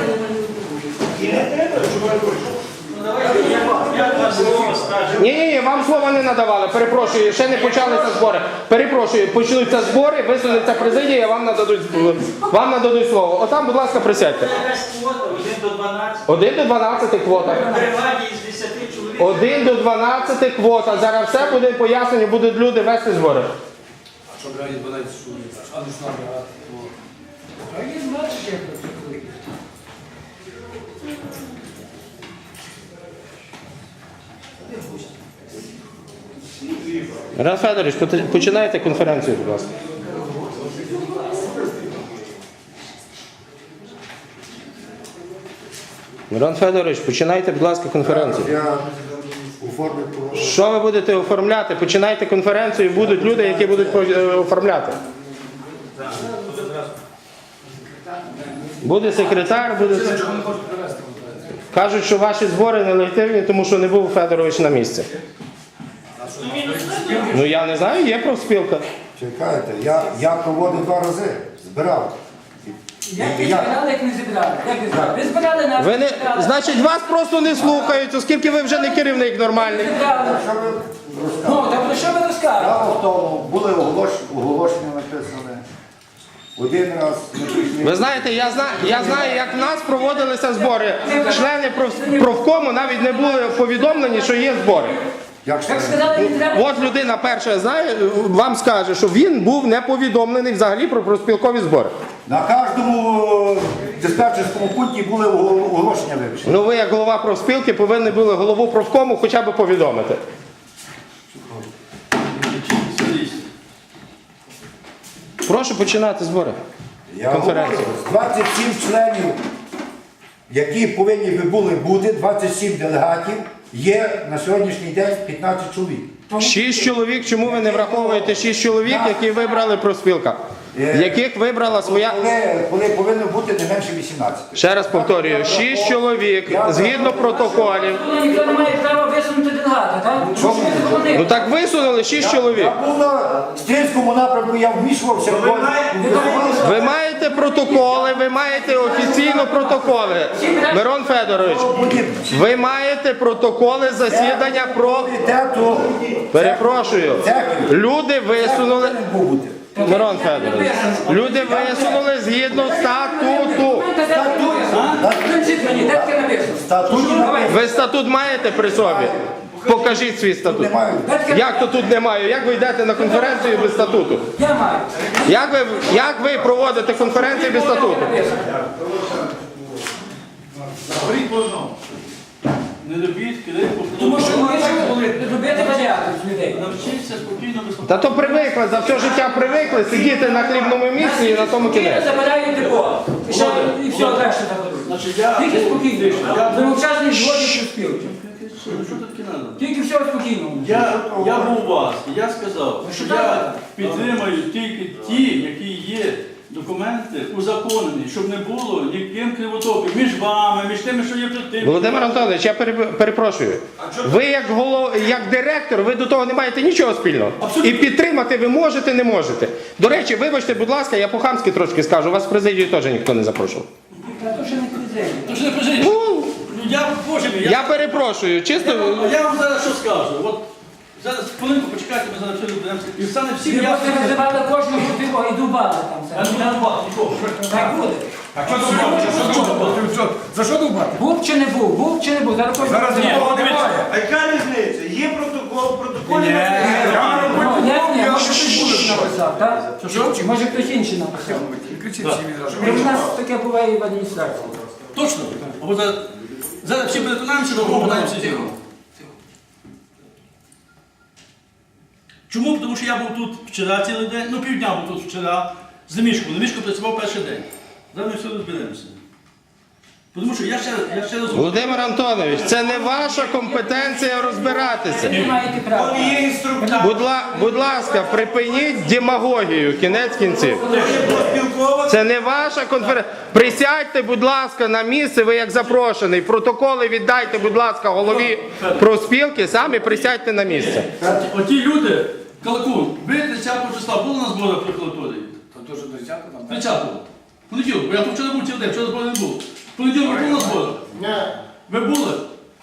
Ні, ні, ні, вам слова не надавали. Перепрошую, ще не почалися збори. Перепрошую, почнуться збори, висунеться президія, вам нададуть вам нададуть слово. Отам, будь ласка, присядьте. 1 до 12. 1 до 12 квота. Бригаді із 10 чоловік. 1 до 12 квота. Зараз все буде пояснення, будуть люди вести збори. Мирон Федорович, починайте конференцію, будь ласка. Мирон Федорович, починайте, будь ласка, конференцію. Я оформив про- Що ви будете оформляти? Починайте конференцію, будуть люди, які будуть е, оформляти. Буде секретар, буде. Кажуть, що ваші збори нелегітимні, тому що не був Федорович на місці. Ну я не знаю, є профспілка. Чекайте, я, я проводив два рази, збирав. Як ви збирали, як не зібрали? Як ви збирали? Ви збирали нас. Ви не збирали. значить, вас просто не слухають, оскільки ви вже не керівник нормальний. Збирали. Що ви розказуєте? Ну, та про що ви розказуєте? В тому, були оголош- оголошення написане. Один раз ми прийшли. Ви знаєте, я знаю, я знаю, як в нас проводилися збори. Члени проф- профкому навіть не були повідомлені, що є збори. Як ж це? сказали, не треба. От людина перша знає, вам скаже, що він був не повідомлений взагалі про профспілкові збори. На кожному диспетчерському пункті були оголо- оголошення вивішені. Ну ви, як голова профспілки, повинні були голову профкому хоча б повідомити. Прошу починати збори. Я говорю, 27 членів, які повинні би були бути, 27 делегатів, є на сьогоднішній день 15 чоловік. Шість чоловік, чому ви не враховуєте шість чоловік, які вибрали профспілка? Яких вибрала своя. Коли, коли повинно бути не менше 18. Ще раз повторюю, шість чоловік згідно протоколів. Ніхто не має права висунути делегата, так? Чому? Ну так висунули шість чоловік. Я був на стрільському напрямку, я вмішувався в бой. Ви маєте протоколи, ви маєте офіційно протоколи. Мирон Федорович, ви маєте протоколи засідання про. Комітету Перепрошую. Люди висунули. був бути. Мирон Федорович, люди висунули згідно статуту. Ви статут маєте при собі? Покажіть свій статут. Як то тут немає? Як ви йдете на конференцію без статуту? Як ви, як ви проводите конференцію без статуту? Говоріть по. Не робіть критику. Тому що ми ж робити порядок людей. Навчіться спокійно без Та то привикли, за все життя привикли сидіти на хлібному місці і на тому Спокійно кінець. забирають депо. І ще і все далі заберуть. Значить, я- Тільки спокійно. Я- згоді спілки. Ну що тут таке треба? Тільки все спокійно. Я, я був у вас, і я сказав, що я так? підтримую тільки ті, які є документи узаконені, щоб не було ніким кривотоків між вами, між тими, що є перед тим. Володимир Антонович, я пере- перепрошую. Ви як голов, як директор, ви до того не маєте нічого спільного. Абсолютно. І підтримати ви можете, не можете. До речі, вибачте, будь ласка, я по-хамськи трошки скажу, вас в президію теж ніхто не запрошував. Не кажіть? Ну, Ну я, боже мій, я, я перепрошую, я, чисто. я вам зараз що скажу. От зараз хвилинку почекайте, ми зараз все розберемося. І стане всім Ви ясно. називали кожного типу і дубали там. Я все. не буду нікого. Так буде. А що думати? Що думати? Що? За що думати? Був чи не був? Був чи не був? Зараз кожен Зараз називає. нікого немає. А яка різниця? Є протокол, в протоколі Ні, я Ну, я я може хтось інший написав, так? Що? Може хтось інший написав. Не кричіть всі відразу. І в нас таке буває і в адміністрації. Точно. Або зараз, зараз всі перетинаємося, до кого питання всі зіграємо. Чому? Тому що я був тут вчора цілий день, ну півдня був тут вчора з Лемішком. Лемішко працював перший день. Зараз ми все розберемося. Тому що я ще, я ще раз. Володимир Антонович, це не ваша компетенція розбиратися. Ви маєте право. Є інструктаж. Будь, ла- будь ласка, припиніть демагогію, кінець кінців. Це не ваша конференція. Присядьте, будь ласка, на місце, ви як запрошений. Протоколи віддайте, будь ласка, голові профспілки, самі присядьте на місце. Оті люди, Калакун, ви 30 числа були на зборах при Калатурі? То що до 10 там? 30-го. Понеділок, бо я тут вчора був цілий день, вчора збору не був. Понеділок ви були на зборах? Ви були?